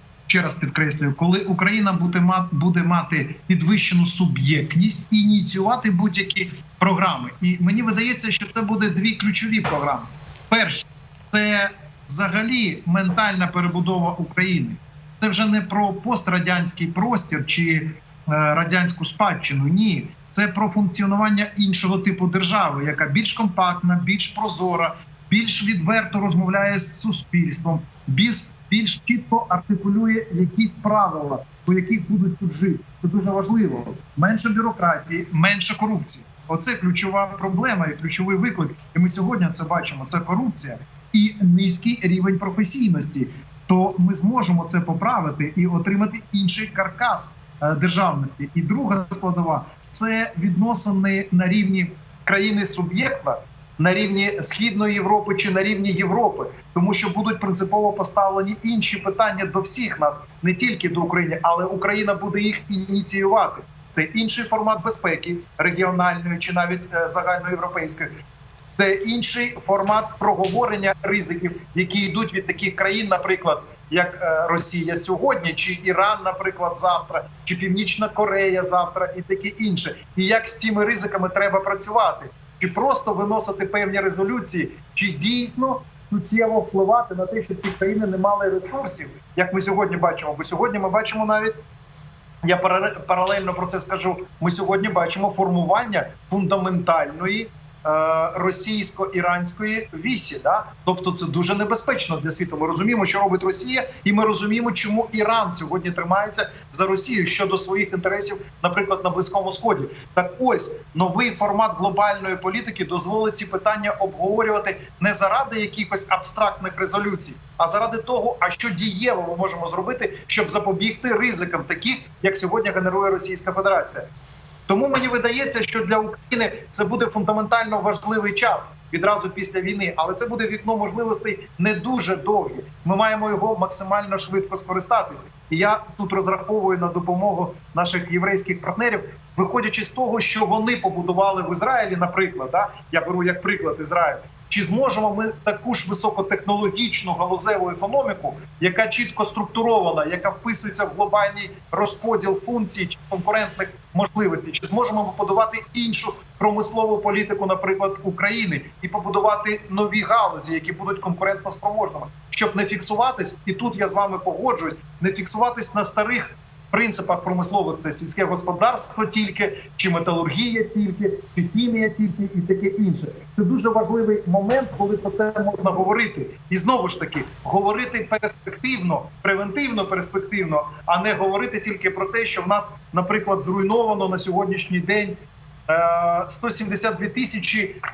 ще раз підкреслюю, коли Україна буде мати підвищену суб'єктність і ініціювати будь-які програми. І мені видається, що це буде дві ключові програми. Перше, це взагалі ментальна перебудова України. Це вже не про пострадянський простір чи е, радянську спадщину. Ні, це про функціонування іншого типу держави, яка більш компактна, більш прозора, більш відверто розмовляє з суспільством, більш більш чітко артикулює якісь правила, по яких будуть тут жити. Це дуже важливо. Менше бюрократії, менше корупції. Оце ключова проблема і ключовий виклик. І ми сьогодні це бачимо. Це корупція і низький рівень професійності. То ми зможемо це поправити і отримати інший каркас е, державності. І друга складова це відносини на рівні країни суб'єкта на рівні східної Європи чи на рівні Європи, тому що будуть принципово поставлені інші питання до всіх нас, не тільки до України, але Україна буде їх ініціювати. Це інший формат безпеки регіональної чи навіть е, загальноєвропейської. Це інший формат проговорення ризиків, які йдуть від таких країн, наприклад, як е, Росія сьогодні, чи Іран, наприклад, завтра, чи Північна Корея завтра, і таке інше. І як з цими ризиками треба працювати? Чи просто виносити певні резолюції, чи дійсно суттєво впливати на те, що ці країни не мали ресурсів, як ми сьогодні бачимо? Бо сьогодні ми бачимо навіть. Я паралельно про це скажу. Ми сьогодні бачимо формування фундаментальної російсько-іранської вісі. Да? Тобто, це дуже небезпечно для світу. Ми розуміємо, що робить Росія, і ми розуміємо, чому Іран сьогодні тримається за Росію щодо своїх інтересів, наприклад, на близькому сході. Так, ось новий формат глобальної політики дозволить ці питання обговорювати не заради якихось абстрактних резолюцій, а заради того, а що дієво ми можемо зробити, щоб запобігти ризикам, таких як сьогодні генерує Російська Федерація. Тому мені видається, що для України це буде фундаментально важливий час відразу після війни, але це буде вікно можливостей не дуже довгі. Ми маємо його максимально швидко скористатися. І я тут розраховую на допомогу наших єврейських партнерів, виходячи з того, що вони побудували в Ізраїлі, наприклад, да? я беру як приклад Ізраїль. Чи зможемо ми таку ж високотехнологічну галузеву економіку, яка чітко структурована, яка вписується в глобальний розподіл функцій чи конкурентних можливостей? Чи зможемо ми побудувати іншу промислову політику, наприклад, України, і побудувати нові галузі, які будуть конкурентно спроможними, щоб не фіксуватись, і тут я з вами погоджуюсь, не фіксуватись на старих принципах промислових це сільське господарство тільки, чи металургія тільки, чи хімія тільки, і таке інше. Це дуже важливий момент, коли про це можна говорити. І знову ж таки говорити перспективно, превентивно, перспективно, а не говорити тільки про те, що в нас, наприклад, зруйновано на сьогоднішній день е, 172 тисячі.